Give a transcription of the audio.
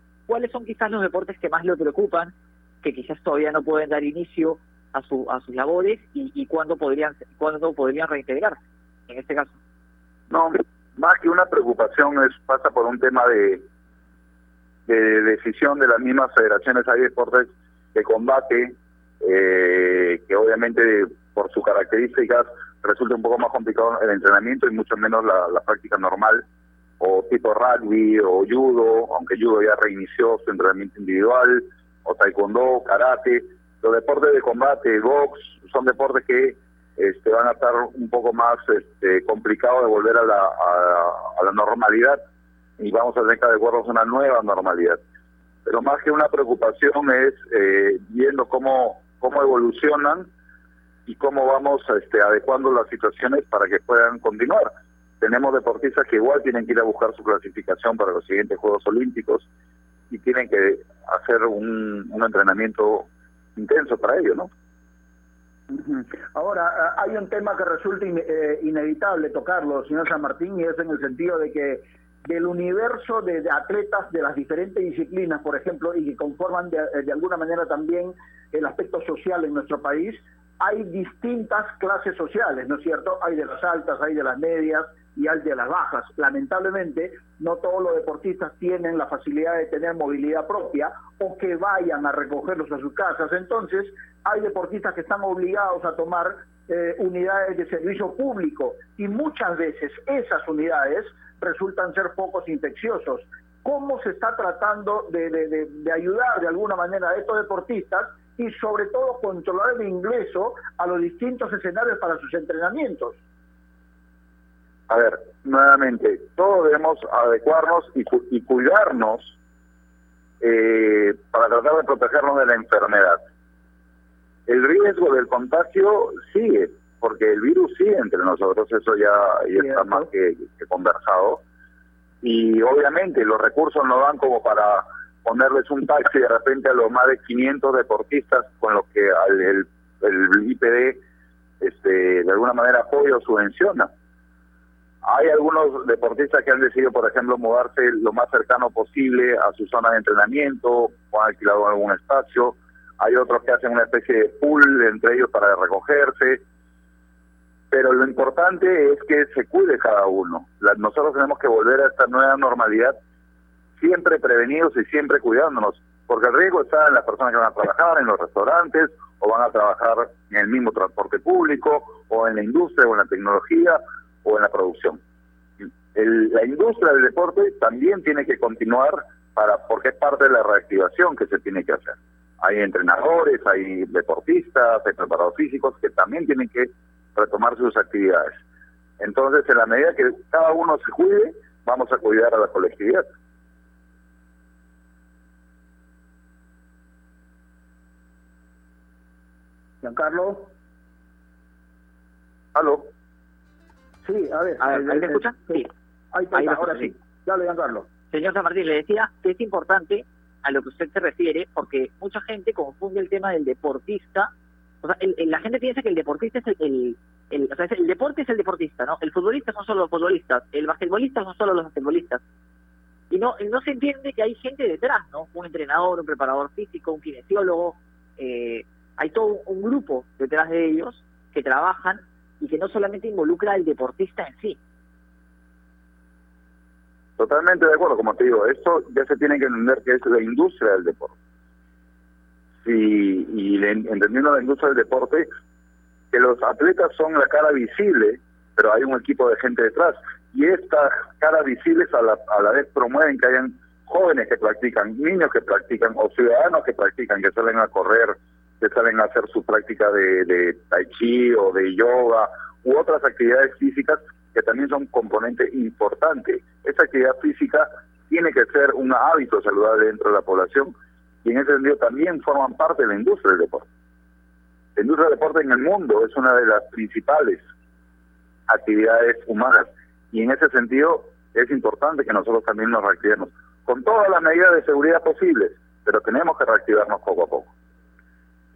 ¿Cuáles son quizás los deportes que más le preocupan, que quizás todavía no pueden dar inicio a, su, a sus labores y, y cuándo podrían cuándo podrían reintegrarse en este caso? No, más que una preocupación es pasa por un tema de, de decisión de las mismas federaciones. Hay deportes de combate eh, que obviamente por sus características resulta un poco más complicado el entrenamiento y mucho menos la, práctica normal o tipo rugby o judo, aunque judo ya reinició su entrenamiento individual, o taekwondo, karate, los deportes de combate, box, son deportes que este, van a estar un poco más este, complicados de volver a la, a, la normalidad y vamos a tener que adecuarnos a una nueva normalidad. Pero más que una preocupación es eh, viendo cómo, cómo evolucionan y cómo vamos este, adecuando las situaciones para que puedan continuar. Tenemos deportistas que igual tienen que ir a buscar su clasificación para los siguientes Juegos Olímpicos y tienen que hacer un, entrenamiento intenso para ello, ¿no? Ahora, hay un tema que resulta eh, inevitable tocarlo, señor San Martín, y es en el sentido de que del universo de, atletas de las diferentes disciplinas, por ejemplo, y que conforman de, alguna manera también el aspecto social en nuestro país, hay distintas clases sociales, ¿no es cierto? Hay de las altas, hay de las medias y hay de las bajas. Lamentablemente, no todos los deportistas tienen la facilidad de tener movilidad propia o que vayan a recogerlos a sus casas. Entonces, hay deportistas que están obligados a tomar eh, unidades de servicio público y muchas veces esas unidades resultan ser focos infecciosos. ¿Cómo se está tratando de, de ayudar de alguna manera a estos deportistas y sobre todo controlar el ingreso a los distintos escenarios para sus entrenamientos. A ver, nuevamente, todos debemos adecuarnos y, cuidarnos eh, para tratar de protegernos de la enfermedad. El riesgo del contagio sigue, porque el virus sigue entre nosotros, eso ya, está más que conversado. Y obviamente los recursos no dan como para ponerles un taxi de repente a los más de 500 deportistas con los que el, el IPD este, de alguna manera apoya o subvenciona. Hay algunos deportistas que han decidido, por ejemplo, mudarse lo más cercano posible a su zona de entrenamiento o han alquilado algún espacio. Hay otros que hacen una especie de pool entre ellos para recogerse. Pero lo importante es que se cuide cada uno. nosotros tenemos que volver a esta nueva normalidad siempre prevenidos y siempre cuidándonos, porque el riesgo está en las personas que van a trabajar en los restaurantes o van a trabajar en el mismo transporte público o en la industria o en la tecnología o en la producción. la industria del deporte también tiene que continuar para porque es parte de la reactivación que se tiene que hacer. Hay entrenadores, hay deportistas, hay preparados físicos que también tienen que retomar sus actividades. Entonces, en la medida que cada uno se cuide, vamos a cuidar a la colectividad. Giancarlo. ¿Aló? Sí, a ver. ¿Ahí me escuchan? Sí. Ahí, está, ahora sí. Dale, Giancarlo. Señor San Martín, le decía que es importante a lo que usted se refiere, porque mucha gente confunde el tema del deportista. O sea, la gente piensa que el deportista es el, el, o sea, el deporte es el deportista, ¿no? El futbolista son solo los futbolistas, el basquetbolista son solo los basquetbolistas. Y no, no se entiende que hay gente detrás, ¿no? Un entrenador, un preparador físico, un kinesiólogo, eh, hay todo un grupo detrás de ellos que trabajan y que no solamente involucra al deportista en sí. Totalmente de acuerdo, como te digo, esto ya se tiene que entender que es la industria del deporte. Sí, y entendiendo la industria del deporte, que los atletas son la cara visible, pero hay un equipo de gente detrás. Y estas caras visibles a la, a la vez promueven que hayan jóvenes que practican, niños que practican o ciudadanos que practican, que salen a correr, que salen a hacer su práctica de, tai chi o de yoga u otras actividades físicas que también son componente importante. Esa actividad física tiene que ser un hábito saludable dentro de la población y en ese sentido también forman parte de la industria del deporte. La industria del deporte en el mundo es una de las principales actividades humanas y en ese sentido es importante que nosotros también nos reactivemos con todas las medidas de seguridad posibles, pero tenemos que reactivarnos poco a poco